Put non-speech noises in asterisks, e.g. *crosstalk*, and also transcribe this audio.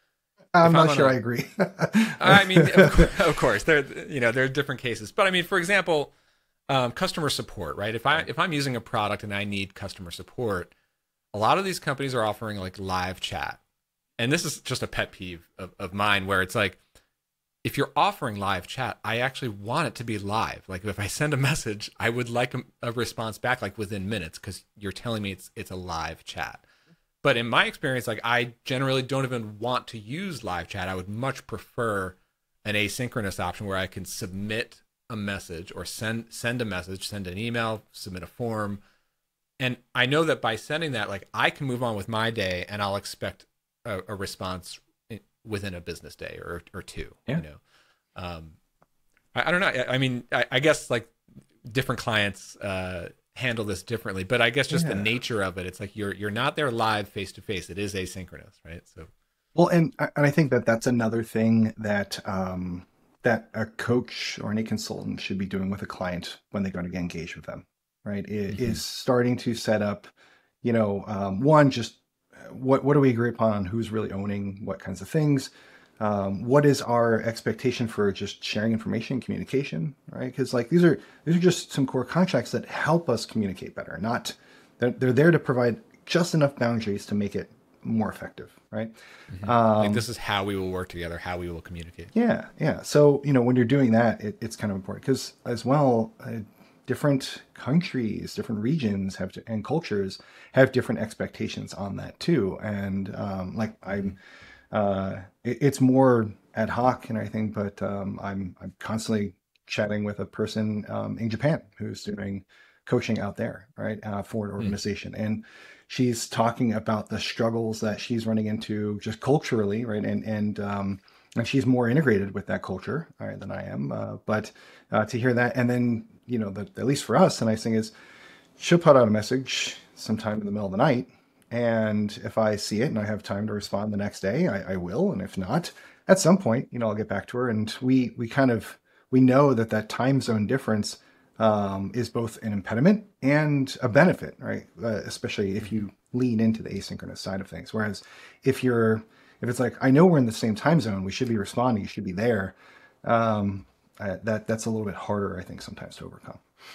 I'm not sure a, I agree. *laughs* I mean, of, of, course, there you know there are different cases, but I mean, for example, um, customer support, right? If I if I'm using a product and I need customer support, a lot of these companies are offering like live chat, and this is just a pet peeve of, of mine where it's like if you're offering live chat, I actually want it to be live. Like if I send a message, I would like a, a response back like within minutes because you're telling me it's it's a live chat. But in my experience, like I generally don't even want to use live chat. I would much prefer an asynchronous option where I can submit a message or send send a message, send an email, submit a form. And I know that by sending that, like I can move on with my day and I'll expect a, a response within a business day or or two. Yeah. You know, um, I, I, don't know. I, I mean, I, I, guess like different clients uh, handle this differently, but I guess just yeah. the nature of it, it's like you're you're not there live face to face. It is asynchronous, right? So. Well, and and I think that that's another thing that um, that a coach or any consultant should be doing with a client when they're going to engage with them, right? It, mm-hmm. Is starting to set up, you know, um, one just what what do we agree upon who's really owning what kinds of things? Um, what is our expectation for just sharing information communication right? Because like these are these are just some core contracts that help us communicate better not they're, they're there to provide just enough boundaries to make it more effective right? Mm-hmm. um, like this is how we will work together how we will communicate. Yeah yeah. So you know when you're doing that it, it's kind of important because as well uh, different countries, different regions have to, and cultures have different expectations on that too. And um, like I'm, uh, it, it's more ad hoc and everything, but um, I'm I'm constantly chatting with a person um, in Japan who's doing coaching out there, right, uh, for an hmm. organization, mm. and she's talking about the struggles that she's running into just culturally, right, and and um, and she's more integrated with that culture right, than I am. Uh, but uh, to hear that, and then you know, the, at least for us, the nice thing is she'll put out a message sometime in the middle of the night. And if I see it and I have time to respond the next day, I, I will. And if not, at some point, you know, I'll get back to her. And we, we kind of, we know that that time zone difference um, is both an impediment and a benefit, right? Uh, especially if you lean into the asynchronous side of things. Whereas if you're, if it's like, I know we're in the same time zone, we should be responding, you should be there. Um, that that's a little bit harder, I think, sometimes to overcome.